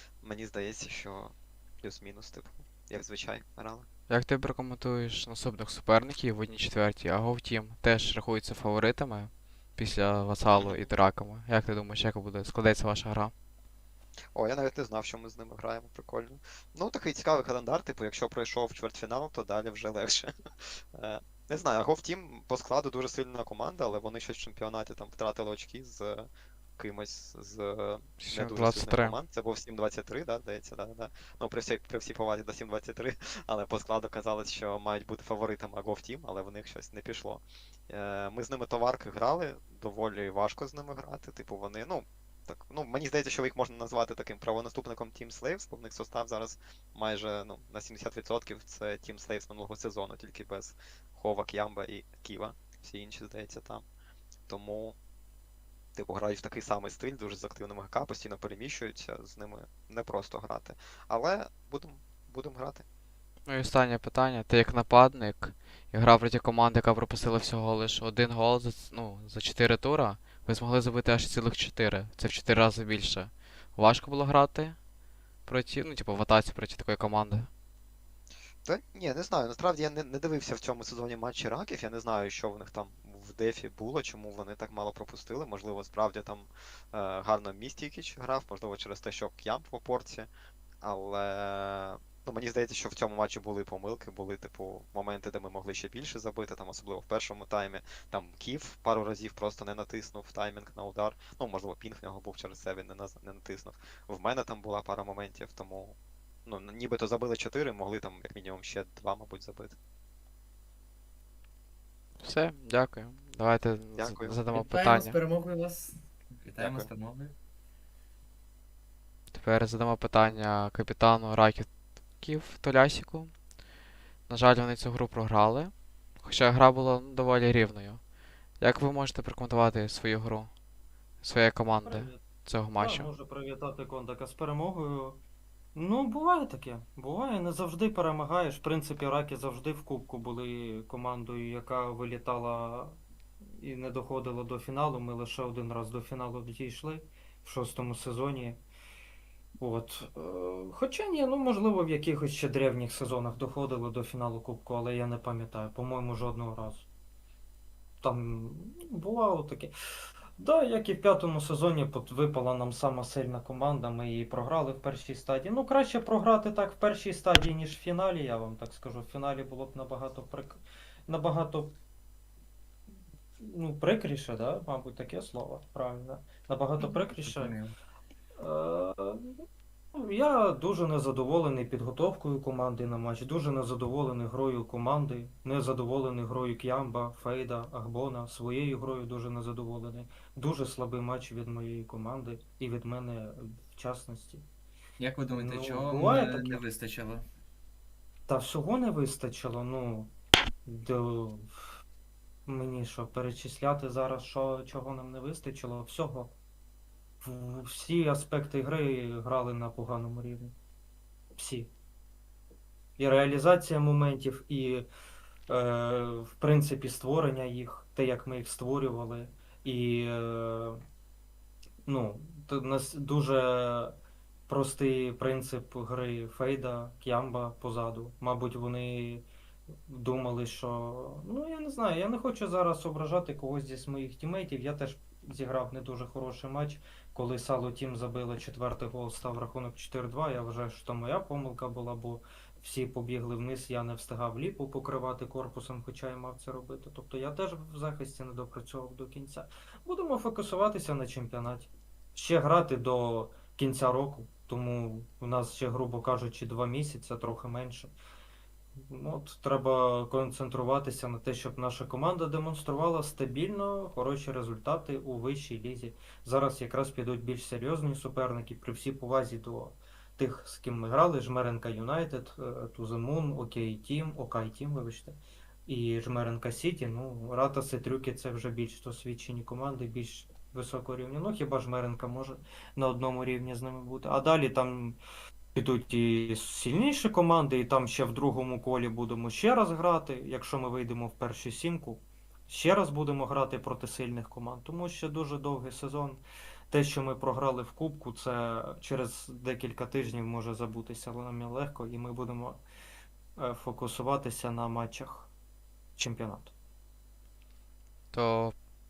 Мені здається, що плюс-мінус, типу, як звичай грали. Як ти прокоментуєш наступних суперників в 1 четвертій, Агов Team теж рахуються фаворитами після Васалу і Драками. Як ти думаєш, як буде складеться ваша гра? О, я навіть не знав, що ми з ними граємо, прикольно. Ну, такий цікавий календар, типу, якщо пройшов чвертьфінал, то далі вже легше. Не знаю, Агов Тім по складу дуже сильна команда, але вони щось в чемпіонаті там втратили очки з кимось з не дуже 7-23. сильних команд. Це був 7-23, да, здається, да, да. Ну, при всій, при всій повазі до 7-23, але по складу казалось, що мають бути фаворитами Агов Тім, але в них щось не пішло. Е, Ми з ними товарки грали, доволі важко з ними грати. Типу, вони, ну, так, ну, мені здається, що їх можна назвати таким правонаступником Team Slaves, бо в них состав зараз майже ну, на 70% це Team Slaves минулого сезону, тільки без Хова, К'ямба і Ківа. Всі інші, здається, там. Тому, типу, грають в такий самий стиль, дуже з активними ГК, постійно переміщуються, з ними не просто грати. Але будемо будем грати. Ну і останнє питання. Ти як нападник і грав проти команди, яка пропустила всього лише один гол за, ну, за 4 тура, ви змогли забити аж цілих 4. Це в 4 рази більше. Важко було грати проти, ну, типу, в атаці проти такої команди. Та ні, не знаю. Насправді я не, не дивився в цьому сезоні матчі раків. Я не знаю, що в них там в дефі було, чому вони так мало пропустили. Можливо, справді там е, гарно Містікіч грав, можливо, через те, що К'ямп в опорці. Але ну, мені здається, що в цьому матчі були помилки, були, типу, моменти, де ми могли ще більше забити, там, особливо в першому таймі. Там Ків пару разів просто не натиснув таймінг на удар. Ну, можливо, пінг в нього був через це, він не, не натиснув. В мене там була пара моментів, тому. Ну, нібито забили 4, могли там як мінімум ще 2, мабуть, забити. Все, дякую. Давайте Дякую. задамо Вітаємо з перемогою вас. Вітаємо з перемогою. Тепер задамо питання капітану Раків Толясіку. На жаль, вони цю гру програли, хоча гра була доволі рівною. Як ви можете прокоментувати свою гру, своєї команди Привіт. цього Я можу привітати Кондака з перемогою. Ну, буває таке. Буває, не завжди перемагаєш. В принципі, раки завжди в кубку були командою, яка вилітала і не доходила до фіналу. Ми лише один раз до фіналу дійшли в шостому сезоні. От. Е, хоча ні, ну можливо, в якихось ще древніх сезонах доходили до фіналу Кубку, але я не пам'ятаю, по-моєму, жодного разу. Там бувало таке. Да, як і в п'ятому сезоні випала нам сама сильна команда, ми її програли в першій стадії. Ну, краще програти так в першій стадії, ніж в фіналі, я вам так скажу. В фіналі було б набагато прик... набагато ну, прикріше, да? мабуть, таке слово, правильно. Набагато прикріше. Е, Я дуже незадоволений підготовкою команди на матч, дуже незадоволений грою команди, незадоволений грою К'ямба, Фейда, Агбона, своєю грою дуже незадоволений. Дуже слабий матч від моєї команди і від мене в частності. Як ви думаєте, Ну, чого буває не, таке. не вистачило? Та всього не вистачило, ну. До... Мені що, перечисляти зараз, що, чого нам не вистачило, всього. Всі аспекти гри грали на поганому рівні. Всі. І реалізація моментів, і, е, в принципі, створення їх, те, як ми їх створювали. І е, ну, у нас дуже простий принцип гри Фейда, К'ямба позаду. Мабуть, вони думали, що. Ну, я не знаю, я не хочу зараз ображати когось зі своїх тімейтів. Я теж зіграв не дуже хороший матч. Коли Сало Тім забили четвертий гол, став рахунок 4-2. Я вважаю, що моя помилка була, бо всі побігли вниз, я не встигав ліпу покривати корпусом, хоча я мав це робити. Тобто я теж в захисті не допрацьовував до кінця. Будемо фокусуватися на чемпіонаті. Ще грати до кінця року, тому у нас ще, грубо кажучи, два місяці, трохи менше. Ну, От треба концентруватися на те, щоб наша команда демонструвала стабільно хороші результати у вищій лізі. Зараз якраз підуть більш серйозні суперники при всій повазі до тих, з ким ми грали: Жмеренка Юнайтед, Туземун, Окей Тім, Окай Тім, вибачте, і Жмеренка Сіті. Ну, Ратас і Трюки це вже більш досвідчені команди, більш високого рівня. Ну, хіба Жмеренка може на одному рівні з ними бути. А далі там підуть і сильніші команди, і там ще в другому колі будемо ще раз грати. Якщо ми вийдемо в першу сімку, ще раз будемо грати проти сильних команд. Тому ще дуже довгий сезон. Те, що ми програли в Кубку, це через декілька тижнів може забутися нам легко, і ми будемо е, фокусуватися на матчах чемпіонату. То